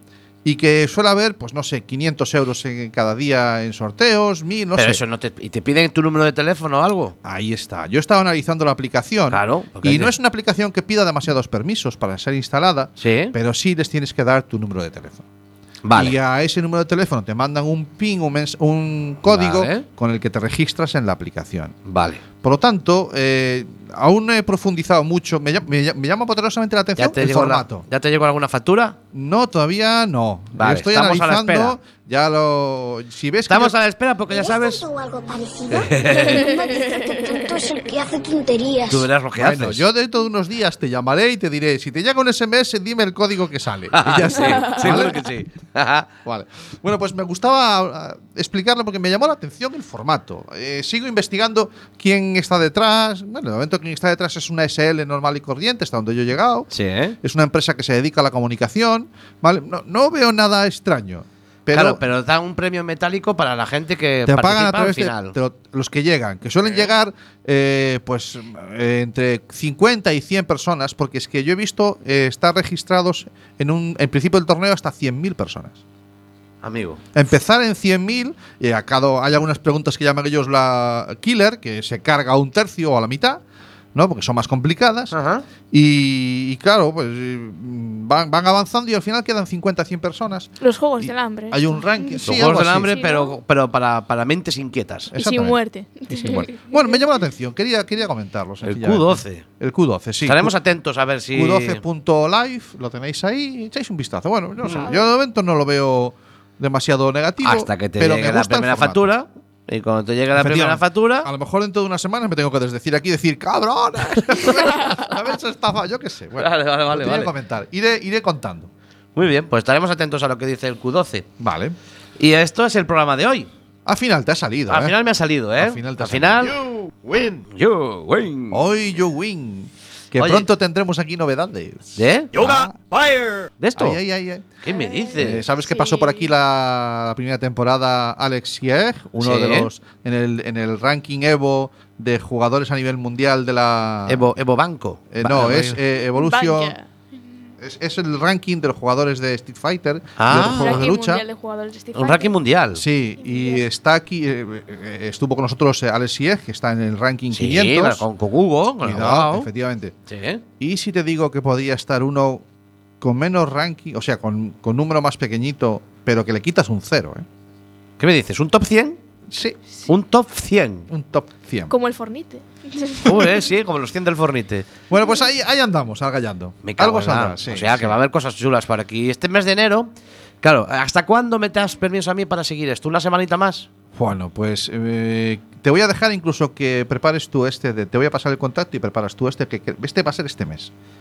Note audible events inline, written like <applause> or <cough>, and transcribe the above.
y que suele haber, pues no sé, 500 euros en cada día en sorteos, 1000, no Pero sé. eso no te. ¿Y te piden tu número de teléfono o algo? Ahí está. Yo estaba analizando la aplicación. Claro. porque Y hay no de- es una aplicación que pida demasiados permisos para ser instalada, Sí. pero sí les tienes que dar tu número de teléfono. Vale. Y a ese número de teléfono te mandan un PIN, un, mens- un código Vale. con el que te registras en la aplicación. Vale. Por lo tanto, eh, aún no he profundizado mucho. Me, ll- me ll- me llama poderosamente la atención ¿Ya te, el llegó la- formato. ¿Ya te llegó alguna factura? No, todavía no. Vale, Yo estoy estamos a la analizando. espera. Ya lo. Si ves que Estamos yo- a la espera porque ya ¿Eres sabes. tonto o algo <laughs> parecido? Mamá dice que tonto es el que hace tonterías. Tú verás lo que Bueno, <laughs> haces. yo dentro de unos días te llamaré y te diré, si te llega un SMS, dime el código que <laughs> sale. Y ya sí, sé. seguro ¿vale? que sí. Ajá. Vale. Bueno, pues me gustaba ah, explicarlo porque me llamó la atención el formato. Eh, sigo investigando quién está detrás. Bueno, de momento quien está detrás es una SL normal y corriente, hasta donde yo he llegado. sí, ¿eh? Es una empresa que se dedica a la comunicación. ¿vale? No, no veo nada extraño. Pero, claro, pero dan un premio metálico para la gente que te participa pagan a al través de final. te lo- los que llegan, que suelen llegar eh, pues eh, entre 50 y 100 personas, porque es que yo he visto eh, estar registrados en un en principio del torneo hasta 100.000 personas. Amigo. Empezar en 100.000, y a cada, hay algunas preguntas que llaman ellos la killer, que se carga a un tercio o a la mitad, ¿no? porque son más complicadas. Ajá. Y, y claro, pues eh, van, van avanzando y al final quedan 50 100 personas. Los juegos Y del hambre. hay un ranking. Los Sí, Juegos algo del así. Hambre, Sí, pero, ¿no? pero para, para mentes inquietas. Y sin Exactamente. muerte. Y sin muerte. Bueno, me llamó la atención, quería, quería comentarlo. El sencillamente. Q12. El Q12, sí. Estaremos Q- atentos a ver si. Q12.live, lo tenéis ahí, echáis un vistazo. Bueno, yo, no sé, yo de momento no lo veo demasiado negativo. Hasta que te pero llegue me la gusta el primera formato. factura. Y cuando te llegue la primera Efectivamente. factura. A lo mejor dentro de unas semanas me tengo que desdecir aquí y decir, cabrón, habéis estafado, yo qué sé. Bueno, Vale, vale, lo vale, tenía vale. que comentar. Iré, iré contando. Muy bien, pues estaremos atentos a lo que dice el Q12. Vale. Y esto es el programa de hoy. Al final te ha salido. Al ¿eh? final me ha salido, ¿eh? Al final te ha Oh. You win. You win. Hoy yo win. Que Oye. pronto tendremos aquí novedades. ¿De? fire. ¿De esto? Ay, ay, ay, ay. ¿Qué me Eh, dices? ¿Sabes que pasó por aquí la primera temporada Alex Sieg? Uno Sí. de los. En el, en el ranking Evo de jugadores a nivel mundial de la. Evo, Evo Banco. Eh, Ba- no, es eh, Evolution. Bankia. Es, es el ranking de los jugadores de Street Fighter. Ah. Y otros juegos de Ranking lucha. mundial de jugadores de Street Un ranking Fighter. mundial. eh, Sí, y está aquí. eh, eh, estuvo con nosotros eh, Alex Sieg, que está en el ranking Sí, 500. con, con Hugo, con el Cuidado, abogado. efectivamente. Sí. Y si te digo que podía estar uno con menos ranking, o sea, con, con número más pequeñito, pero que le quitas un cero, ¿eh? ¿Qué me dices? ¿Un top 100? Sí. Un top 100. Un top 100. Como <laughs> el Fornite. Joder, sí, como los 100 del Fornite. Bueno, pues ahí, ahí andamos, agallando. Me cago Algo en la- saldrá, sí, O sea, sí. que va a haber cosas chulas por aquí. Este mes de enero, claro, ¿hasta cuándo me das permiso a mí para seguir esto? ¿Una semanita más? Bueno, pues eh, te voy a dejar incluso que prepares tú este, de- te voy a pasar el contacto y preparas tú este, que, que este va a ser este mes.